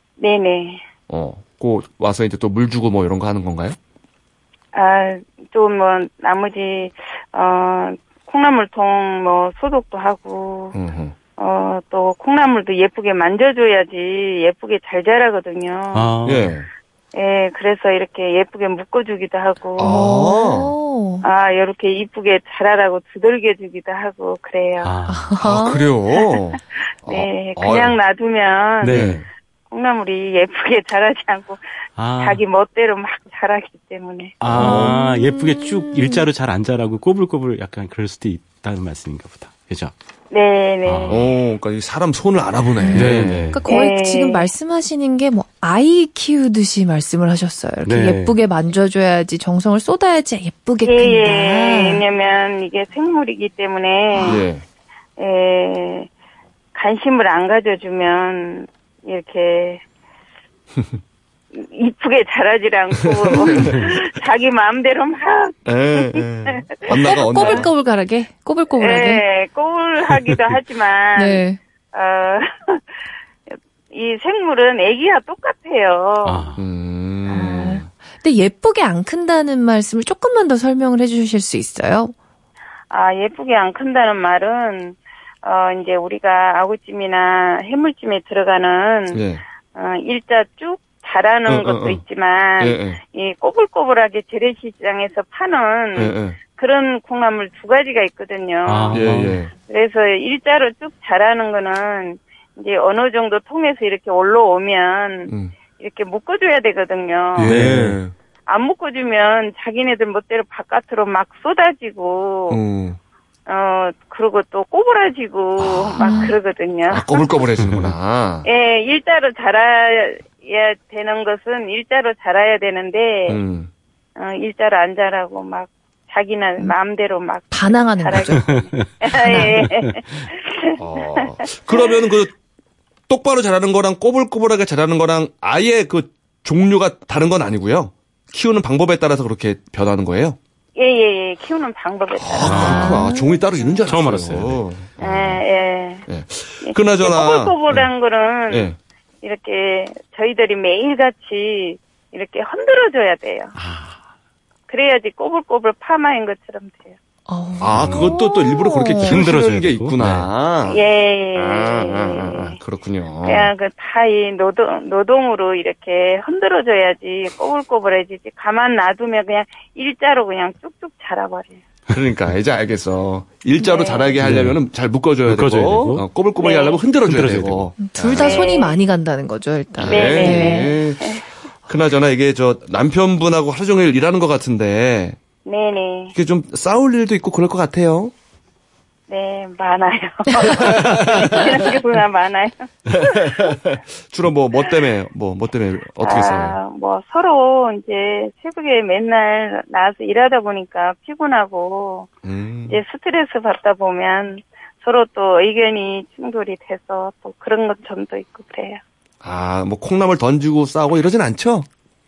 네네. 어, 그 와서 이제 또 물 주고 뭐 이런 거 하는 건가요? 아, 좀 뭐, 나머지, 어, 콩나물통 뭐, 소독도 하고, 음, 음. 어, 또 콩나물도 예쁘게 만져줘야지 예쁘게 잘 자라거든요. 아, 예. 예, 그래서 이렇게 예쁘게 묶어주기도 하고, 아. 오. 아, 이렇게 이쁘게 자라라고 두들겨주기도 하고, 그래요. 아, 어. 아, 그래요? 예. 네, 아, 그냥 아유. 놔두면 네. 콩나물이 예쁘게 자라지 않고 아, 자기 멋대로 막 자라기 때문에. 아, 음. 예쁘게 쭉 일자로 잘 안 자라고 꼬불꼬불 약간 그럴 수도 있다는 말씀인가 보다. 그죠? 네, 네. 아. 오, 그러니까 이 사람 손을 알아보네. 그러니까 거의 네. 지금 말씀하시는 게 뭐 아이 키우듯이 말씀을 하셨어요. 이렇게 네. 예쁘게 만져줘야지 정성을 쏟아야지 예쁘게 예, 예. 큰다. 왜냐면 이게 생물이기 때문에, 예. 예, 관심을 안 가져주면, 이렇게, 이쁘게 자라질 않고, 자기 마음대로 막, 예, 예. 언나가 언나. 꼬불꼬불가라게 꼬불꼬불하게. 예, 꼬울하기도 하지만, 네. 어, 이 생물은 애기와 똑같아요. 그러니까 아, 음. 근데 예쁘게 안 큰다는 말씀을 조금만 더 설명을 해주실 수 있어요? 아, 예쁘게 안 큰다는 말은, 어, 이제 우리가 아구찜이나 해물찜에 들어가는, 예. 어, 일자 쭉 자라는 어, 어, 것도 어. 있지만, 예, 예. 이 꼬불꼬불하게 재래시장에서 파는 예, 예. 그런 콩나물 두 가지가 있거든요. 아. 예, 예. 그래서 일자로 쭉 자라는 거는 이제 어느 정도 통해서 이렇게 올라오면 음. 이렇게 묶어줘야 되거든요. 예. 네. 안 묶어주면 자기네들 멋대로 바깥으로 막 쏟아지고, 음. 어, 그리고 또 꼬부라지고 막 그러거든요. 아, 꼬불꼬불해지는구나. 예, 일자로 자라야 되는 것은 일자로 자라야 되는데, 음. 어, 일자로 안 자라고 막 자기는 마음대로 막 반항하는 자라게. 거죠. 음. 예. 어. 그러면 그 똑바로 자라는 거랑 꼬불꼬불하게 자라는 거랑 아예 그 종류가 다른 건 아니고요. 키우는 방법에 따라서 그렇게 변하는 거예요. 예, 예, 예. 키우는 방법에 아, 따라. 그렇구나. 종이 따로 있는 줄 알았어요. 처음 알았어요. 예, 예. 예. 아. 그나저나 꼬불꼬불한 거는 예. 이렇게 저희들이 매일같이 이렇게 흔들어줘야 돼요. 아. 그래야지 꼬불꼬불 파마인 것처럼 돼요. 어우. 음. 아, 그것도 또 일부러 그렇게 흔들어줘야 키우는 게 되고. 있구나. 예, 예, 예. 아, 아, 아, 그렇군요. 그냥 그다이 노동 노동으로 이렇게 흔들어줘야지 꼬불꼬불해지지 가만 놔두면 그냥 일자로 그냥 쭉쭉 자라버려요. 그러니까 이제 알겠어. 일자로 네. 자라게 하려면 잘 묶어줘야, 묶어줘야 되고, 되고. 어, 꼬불꼬불하게 네. 하려면 흔들어줘야, 흔들어줘야 되고. 둘 다 네. 손이 많이 간다는 거죠, 일단. 네. 네. 그나저나 이게 저 남편분하고 하루 종일 일하는 것 같은데 네네. 이게 좀 싸울 일도 있고 그럴 것 같아요. 네, 네, 많아요. 지난주구나 많아요. 주로 뭐, 뭐 때문에, 뭐, 뭐 때문에 어떻게 써요? 아, 뭐 서로 이제 새벽에 맨날 나와서 일하다 보니까 피곤하고 음. 이제 스트레스 받다 보면 서로 또 의견이 충돌이 돼서 또 그런 것 점도 있고 그래요. 아, 뭐, 콩나물 던지고 싸우고 이러진 않죠?